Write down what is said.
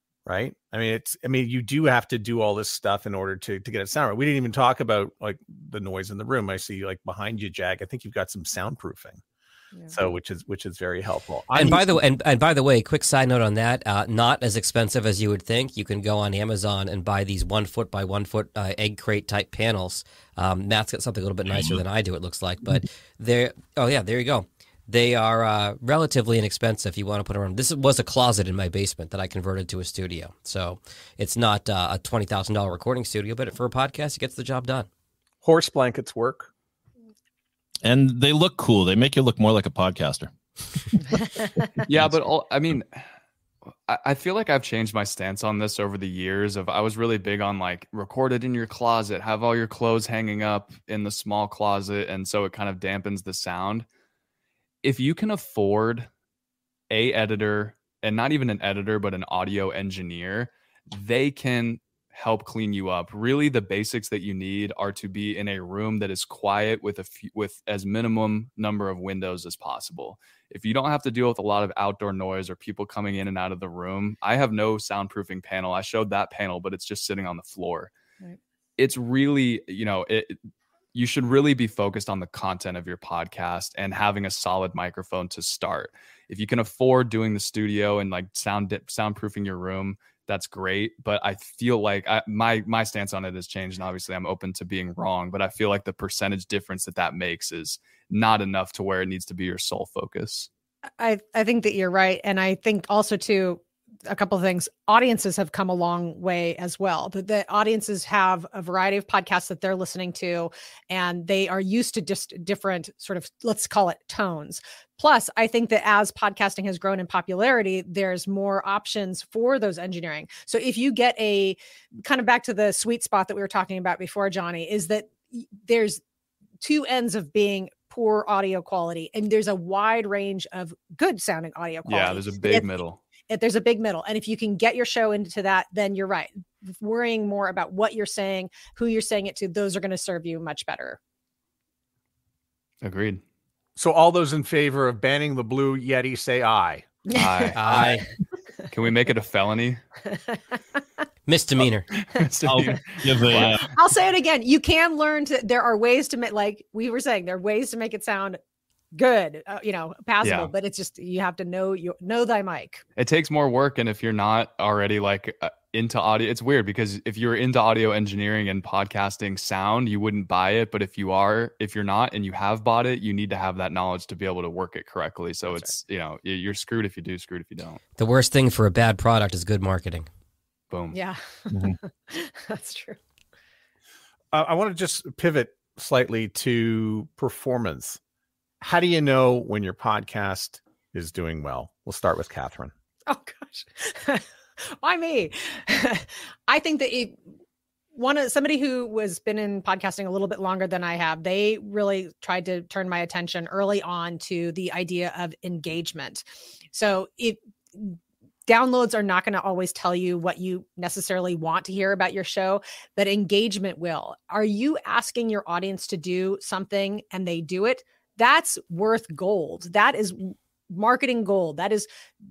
Right? I mean, it's I mean, you do have to do all this stuff in order to to get it sound right. We didn't even talk about like the noise in the room. I see like behind you, Jag. I think you've got some soundproofing. So which is which is very helpful. and by the way, and, and by the way, quick side note on that, uh, not as expensive as you would think. You can go on Amazon and buy these one foot by one foot uh, egg crate type panels. Um, Matt's got something a little bit nicer than I do. It looks like, but they're oh yeah, there you go. They are uh, relatively inexpensive. If you want to put around, this was a closet in my basement that I converted to a studio. So it's not uh, a twenty thousand dollar recording studio, but for a podcast, it gets the job done. Horse blankets work and they look cool. They make you look more like a podcaster. yeah, but all, I mean, I, I feel like I've changed my stance on this over the years. Of I was really big on like record it in your closet, have all your clothes hanging up in the small closet, and so it kind of dampens the sound. If you can afford a editor and not even an editor, but an audio engineer, they can help clean you up. Really, the basics that you need are to be in a room that is quiet with a few, with as minimum number of windows as possible. If you don't have to deal with a lot of outdoor noise or people coming in and out of the room, I have no soundproofing panel. I showed that panel, but it's just sitting on the floor. Right. It's really, you know, it, you should really be focused on the content of your podcast and having a solid microphone to start. If you can afford doing the studio and like sound soundproofing your room, that's great. But I feel like I, my my stance on it has changed, and obviously I'm open to being wrong. But I feel like the percentage difference that that makes is not enough to where it needs to be your sole focus. I I think that you're right, and I think also too a couple of things. Audiences have come a long way as well. The, the, audiences have a variety of podcasts that they're listening to, and they are used to just different sort of let's call it tones. Plus, I think that as podcasting has grown in popularity, there's more options for those engineering. So if you get a kind of back to the sweet spot that we were talking about before, Johnny, is that there's two ends of being poor audio quality and there's a wide range of good sounding audio quality. Yeah, there's a big if, middle if there's a big middle and if you can get your show into that then you're right worrying more about what you're saying who you're saying it to those are going to serve you much better agreed so all those in favor of banning the blue yeti say aye aye aye can we make it a felony misdemeanor, misdemeanor. I'll, uh, I'll say it again you can learn to there are ways to make like we were saying there are ways to make it sound good, uh, you know, passable, yeah. but it's just you have to know you know thy mic. It takes more work, and if you're not already like uh, into audio, it's weird because if you're into audio engineering and podcasting sound, you wouldn't buy it. But if you are, if you're not, and you have bought it, you need to have that knowledge to be able to work it correctly. So That's it's right. you know you're screwed if you do, screwed if you don't. The worst thing for a bad product is good marketing. Boom. Yeah, mm-hmm. that's true. Uh, I want to just pivot slightly to performance how do you know when your podcast is doing well? We'll start with Catherine. Oh gosh, why me? I think that it, one of somebody who was been in podcasting a little bit longer than I have, they really tried to turn my attention early on to the idea of engagement. So it downloads are not going to always tell you what you necessarily want to hear about your show, but engagement will. Are you asking your audience to do something and they do it? that's worth gold. That is marketing gold. That is